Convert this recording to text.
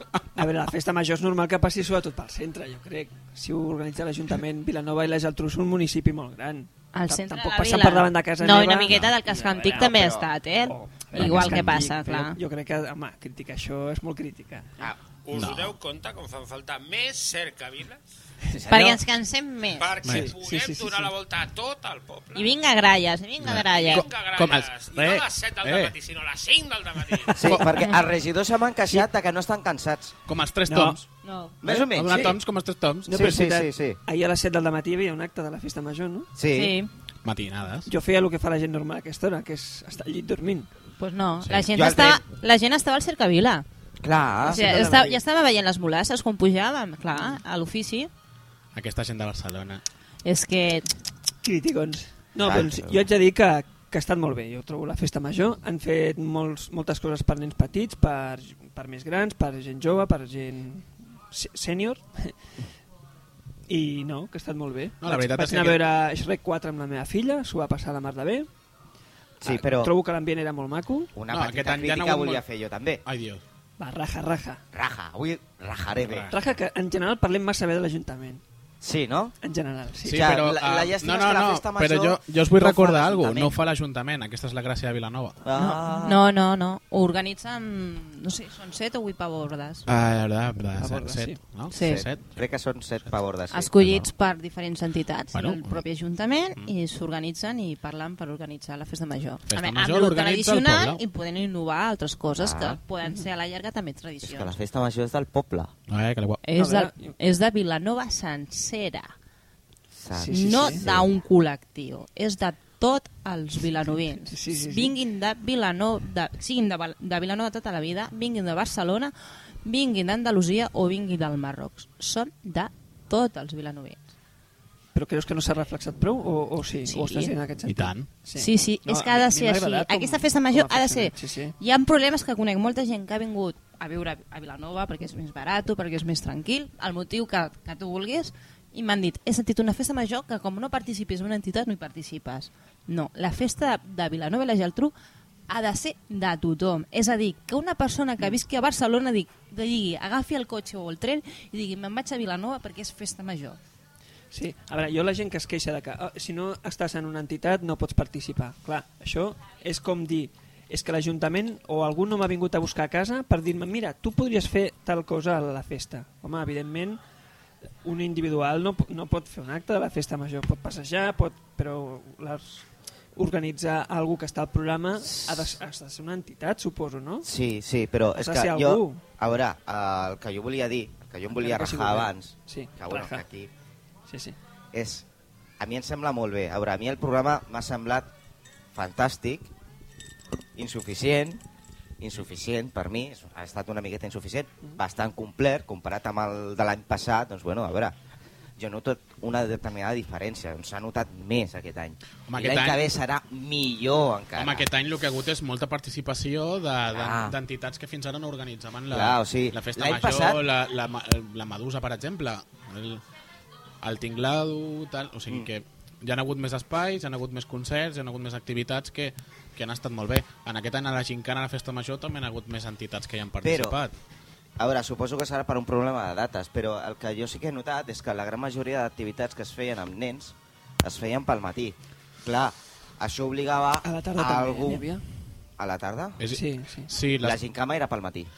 A veure, la festa major és normal que passi sobretot pel centre, jo crec. Si ho organitza l'Ajuntament, Vilanova i la Geltrú és un municipi molt gran. Al Tam- centre Tampoc de la passa vila. per davant de casa no, meva. i una miqueta del casc antic també ha però- estat, eh? Oh, a veure, Igual és que antic, passa, però clar. Jo crec que, home, criticar això és molt crítica. Ah, Us No. no. doneu compte com fan falta més cercaviles Perquè ens cansem més. perquè Sí, sí, puguem sí, sí, sí, donar sí. la volta a tot el poble. I vinga gralles, i vinga gralles. Vinga, gràcies. Com Com els- els... I no a les 7 del eh, eh. eh. matí, sinó a les 5 del matí. Sí, perquè els regidors se m'han queixat de que no estan cansats. Com els tres No. toms. No. Més o Ha menys, donat sí. toms com els tres toms. No, Sí, però sí, sí, sí. Ahir a les 7 del matí hi havia un acte de la festa major, no? Sí. Sí, Matinades. Jo feia el que fa la gent normal a aquesta hora, que és estar al llit dormint. pues no. Sí. La, gent Jo Ah, el estava, tren. la gent estava al Cercavila. Clar. o sigui, sí, estava, sí. ja estava veient les mulasses quan pujàvem, clar, a l'ofici. Aquesta gent de Barcelona. És que... Criticons. No, Clar, doncs però- jo haig de dir que, que ha estat molt bé. Jo trobo la festa major. Han fet molts, moltes coses per nens petits, per, per més grans, per gent jove, per gent se- sènior. I no, que ha estat molt bé. No, la veritat vaig, és vaig anar que- a veure Shrek 4 amb la meva filla, s'ho va passar la mar de bé. Sí, Ah, però Trobo que l'ambient era molt maco. una No, aquest petita any ja n'ha crítica hagut volia molt. fer jo també. Ai, Dios. Va, raja, raja. Raja, avui rajaré bé. Raja que en general parlem massa bé de l'Ajuntament. Sí, no? En general, sí. Sí. Ja, la- ah, la llàstima no, és no, que la no, festa major però jo, jo us vull no ho fa recordar alguna cosa. l'Ajuntament. No ho fa l'Ajuntament, aquesta és la gràcia de Vilanova. Ah. No, no, no. Ho organitzen, no sé, són set o vuit pavordes. Ah, la veritat, borda, set, sí. set, no? Sí. Set. Crec que són set pavordes. Sí. Escollits per diferents entitats Bueno, bueno, del propi Ajuntament i s'organitzen i parlen per organitzar la Festa Major. Festa a veure, Major amb lo l'organitza el tradicional poble. i podent innovar altres coses Ah. que poden ser a la llarga també És que la tradicions. festa major és del poble. Ai, eh, que la guau. És A de, veure, jo- és de Vilanova sencera, Saps? Sí, sí, no sí. d'un col·lectiu. És de tots els vilanovins. Sí, sí, sí, sí. Vinguin de Vilanova, de, siguin de, Val- de Vilanova tota la vida, vinguin de Barcelona, vinguin d'Andalusia o vinguin del Marroc. Són de tots els vilanovins. Però creus que no s'ha reflexat prou o, o sí? Sí. O estàs dient en aquest I sentit? tant. Sí, sí, no, és que ha a de mi- ser a mi m'ha així. agradat com- Aquesta festa com major a ha de ser... funcionat, Sí, sí. Hi ha problemes que conec molta gent que ha vingut a viure a Vilanova perquè és més barat, perquè és més tranquil, el motiu que, que tu vulguis, i m'han dit, he sentit una festa major que com no participis en una entitat no hi participes. No, la festa de, de Vilanova i la Geltrú ha de ser de tothom. És a dir, que una persona Mm. que visqui a Barcelona digui, digui agafi el cotxe o el tren i digui, me'n vaig a Vilanova perquè és festa major. Sí, a veure, jo la gent que es queixa de que "Ah, si no estàs en una entitat no pots participar. Clar, això és com dir és que l'Ajuntament o algú no m'ha vingut a buscar a casa per dir-me, mira, tu podries fer tal cosa a la festa. Home, evidentment, un individual no, po- no pot fer un acte de la festa major, pot passejar, pot, però les, organitzar algú que està al programa ha de, ha de ser una entitat, suposo, no? Sí, sí, però Has és de que ser jo... algú. A veure, eh, el que jo volia dir, el que jo em volia Encara que sigui rajar bé. abans, Sí, que bueno, raja. que aquí Sí, sí. és... A mi em sembla molt bé. A veure, a mi el programa m'ha semblat fantàstic, insuficient, insuficient per mi, és- ha estat una miqueta Mm. insuficient, bastant complet, comparat amb el de l'any passat, doncs bueno, a veure, jo no tot, una determinada diferència. Doncs S'ha notat més aquest any. Home, I aquest l'any any- que ve serà millor encara. Home, aquest any el que ha hagut és molta participació de- de- Clar. d'entitats que fins ara no organitzaven la, Clar, o sigui, la festa l'any major, passat- la, la, ma- la Medusa, per exemple, el, el Tinglado, tal... O sigui mm. que hi han hagut més espais, hi han hagut més concerts, hi han hagut més activitats que, que han estat molt bé. En aquest any a la Gincana, a la festa major, també han hagut més entitats que hi han Però- participat. A veure, suposo que serà per un problema de dates, però el que jo sí que he notat és que la gran majoria d'activitats que es feien amb nens es feien pel matí. Clar, això obligava A la tarda a també algú... n'hi havia. A la tarda? És- Sí, sí. sí La les, gincama era pel matí.